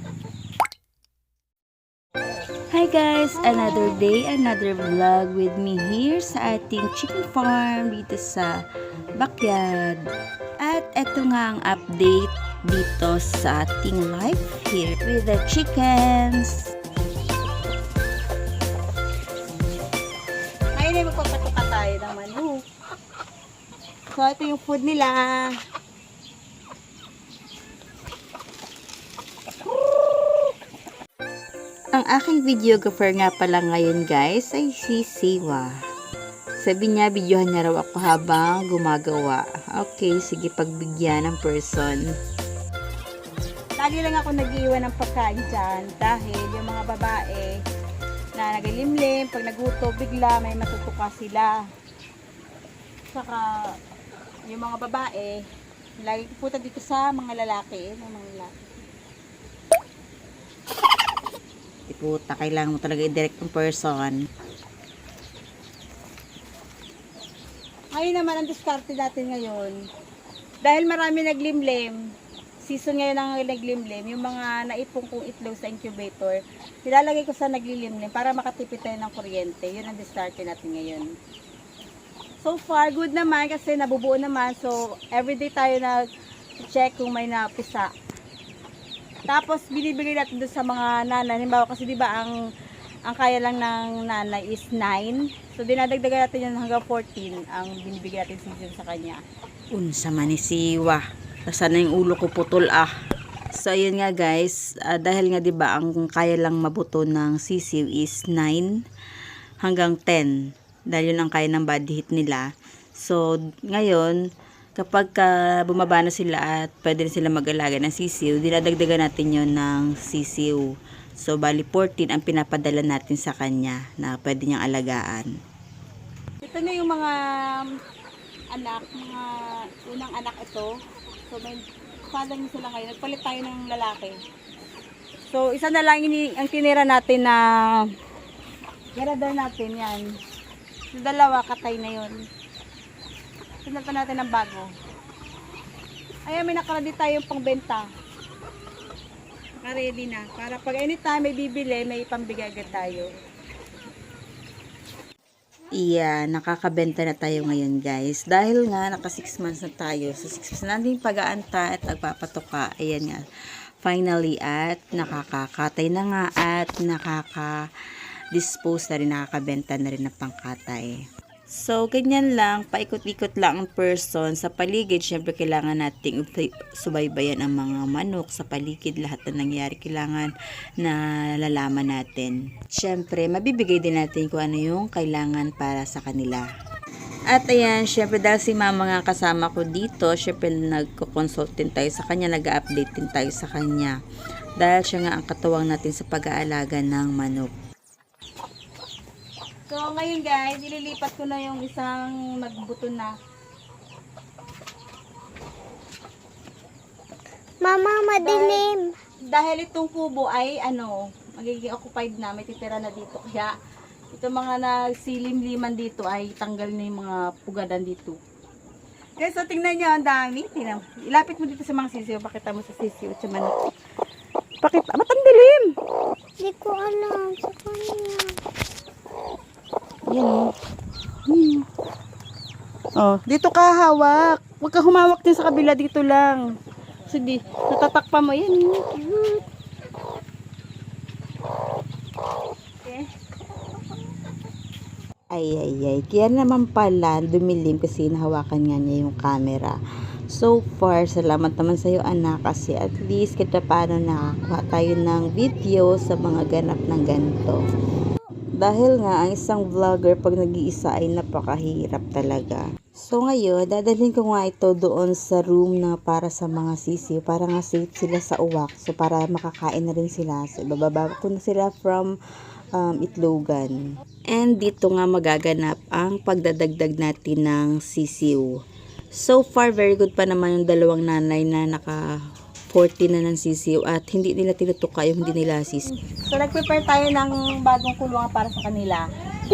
another day, another vlog with me here sa ating chicken farm dito sa backyard. At eto nga ang update dito sa ating life here with the chickens. Ngayon ay magpapatuka tayo ng manok. So, ito yung food nila. Ang aking videographer nga pala ngayon guys ay si Siwa. Sabi niya, videohan niya raw ako habang gumagawa. Okay, sige pagbigyan ng person. Lagi lang ako nag-iwan ng pagkain dyan dahil yung mga babae na nagalimlim, pag naguto, bigla may matutuka sila. Saka, yung mga babae, lagi pupunta dito sa mga lalaki. Mga lalaki. Puta, kailangan mo talaga i-direct ng person. Ngayon naman ang diskarte natin ngayon. Dahil marami naglimlim, season ngayon ang naglimlim, yung mga naipong kong itlog sa incubator, nilalagay ko sa naglilimlim para makatipid tayo ng kuryente. Yun ang diskarte natin ngayon. So far, good naman kasi nabubuo naman. So, everyday tayo nag-check kung may napisa. Tapos, binibigay natin doon sa mga nanay. Halimbawa, kasi di ba ang ang kaya lang ng nanay is 9. So, dinadagdagan natin yan hanggang 14 ang binibigay natin season sa kanya. Unsa man ni Siwa. Sana yung ulo ko putol ah. So ayun nga guys, ah, dahil nga 'di ba ang kaya lang mabuto ng sisiw is 9 hanggang 10. Dahil yun ang kaya ng body heat nila. So ngayon, kapag ka bumaba na sila at pwede na sila mag-alaga ng sisiw, dinadagdagan natin yon ng sisiw. So bali 14 ang pinapadala natin sa kanya na pwede niyang alagaan. Ito na yung mga anak, mga unang anak ito. So, may father na sila ngayon. Nagpalit tayo ng lalaki. So, isa na lang ini ang tinira natin na garador natin yan. Yung dalawa, katay na yun. Tignan pa natin ng bago. Ayan, may nakaredy tayong pangbenta. Nakaready na. Para pag anytime may bibili, may pambigay agad tayo. Iya, nakakabenta na tayo ngayon guys. Dahil nga, naka 6 months na tayo. Sa 6 months natin pag-aanta at nagpapatuka. Ayan nga. Finally, at nakakakatay na nga at nakaka-dispose na rin, nakakabenta na rin ng pangkatay. So, ganyan lang, paikot-ikot lang ang person sa paligid. Siyempre, kailangan nating subaybayan ang mga manok sa paligid. Lahat na nangyari, kailangan na lalaman natin. Siyempre, mabibigay din natin kung ano yung kailangan para sa kanila. At ayan, syempre dahil si mama nga kasama ko dito, syempre nagko-consult din tayo sa kanya, nag-update din tayo sa kanya. Dahil siya nga ang katuwang natin sa pag-aalaga ng manok. So, ngayon guys, ililipat ko na yung isang nagbuto na. Mama, madilim. Dahil itong kubo ay, ano, magiging occupied na, may titira na dito. Kaya, itong mga nagsilim-liman dito ay tanggal na yung mga pugadan dito. Guys, so tingnan nyo, ang dami. Tingnan. Ilapit mo dito sa mga sisiyo. Pakita mo sa sisiyo at sa manok. Pakita. Ba't ang dilim? Hindi ko alam sa kanya. Yan o. Hmm. Oh, dito ka hawak. Huwag ka humawak din sa kabila dito lang. Kasi di, natatakpa mo yan. Cute. Okay. Ay, ay, ay. Kaya naman pala, dumilim kasi nahawakan nga niya yung camera. So far, salamat naman sa iyo anak kasi at least kita paano nakakuha tayo ng video sa mga ganap ng ganito. Dahil nga, ang isang vlogger pag nag-iisa ay napakahirap talaga. So ngayon, dadalhin ko nga ito doon sa room na para sa mga sisiw. Para nga safe sila sa uwak. So para makakain na rin sila. So ibababa ko na sila from um, itlogan. And dito nga magaganap ang pagdadagdag natin ng sisiw. So far, very good pa naman yung dalawang nanay na naka 40 na ng sisiw at hindi nila tinutuka yung hindi nila sisiw. So, nag-prepare tayo ng bagong kulungan para sa kanila.